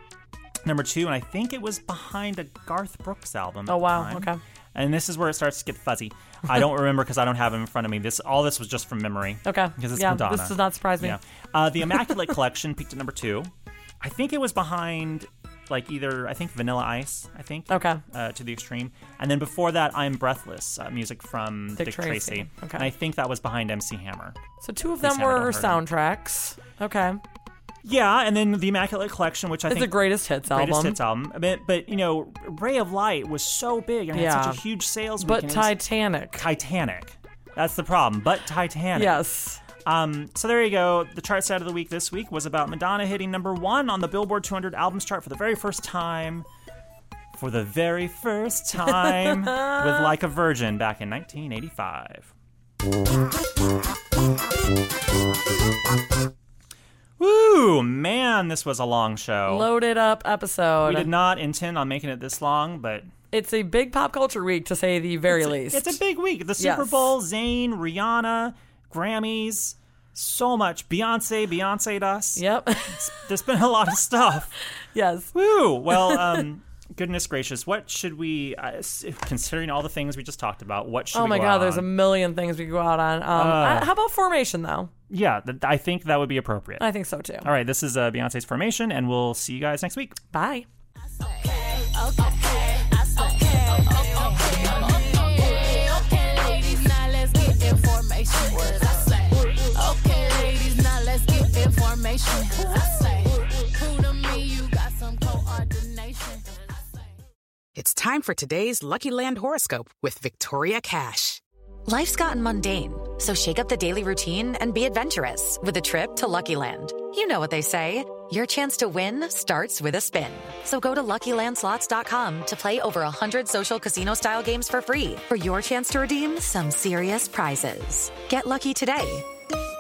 number two, and I think it was behind a Garth Brooks album. at Oh, the wow. time. Okay. And this is where it starts to get fuzzy. I don't remember because I don't have it in front of me. This all this was just from memory. Okay. Because it's Oh, Yeah, Madonna. this does not surprise me. Yeah. Uh, the Immaculate Collection peaked at number two. I think it was behind like either I think Vanilla Ice. I think Okay. uh, to the extreme. And then before that, I'm Breathless, uh, music from Dick, Dick Tracy. Tracy. Okay. And I think that was behind MC Hammer. So two of Please have them it, were don't her hurt him. soundtracks. Okay. Yeah, and then the Immaculate Collection, which I It's think a greatest hits greatest album. hits album. But, but you know, Ray of Light was so big and had Yeah. such a huge sales. But weekend. It was Titanic. Titanic. That's the problem. But Titanic. Yes. Um, so there you go. The chart stat of the week this week was about Madonna hitting number one on the Billboard 200 albums chart for the very first time. For the very first time with Like a Virgin back in 1985. Woo, man, this was a long show. Loaded up episode. Oh. we did not intend on making it this long, but It's a big pop culture week to say the very least. it's a big week. The Super Yes. Bowl, Zayn, Rihanna, Grammys, so much. Beyonce, Beyonce us. Yep. There's been a lot of stuff. yes. Woo! Well, um, goodness gracious, what should we, uh, s- considering all the things we just talked about, what should Oh we my go god, out there's a on? Uh. million things we could go out on. Um, I- how about formation though? Yeah, th- I think that would be appropriate. I think so too. all right, this is uh, Beyonce's Formation, and we'll see you guys next week. Bye. Information. I say, who to me, you got some coordination. I say- It's time for today's Lucky Land horoscope with Victoria Cash. Life's gotten mundane, so shake up the daily routine and be adventurous with a trip to Lucky Land. You know what they say your chance to win starts with a spin. So go to luckylandslots.com to play over 100 social casino style games for free for your chance to redeem some serious prizes. Get lucky today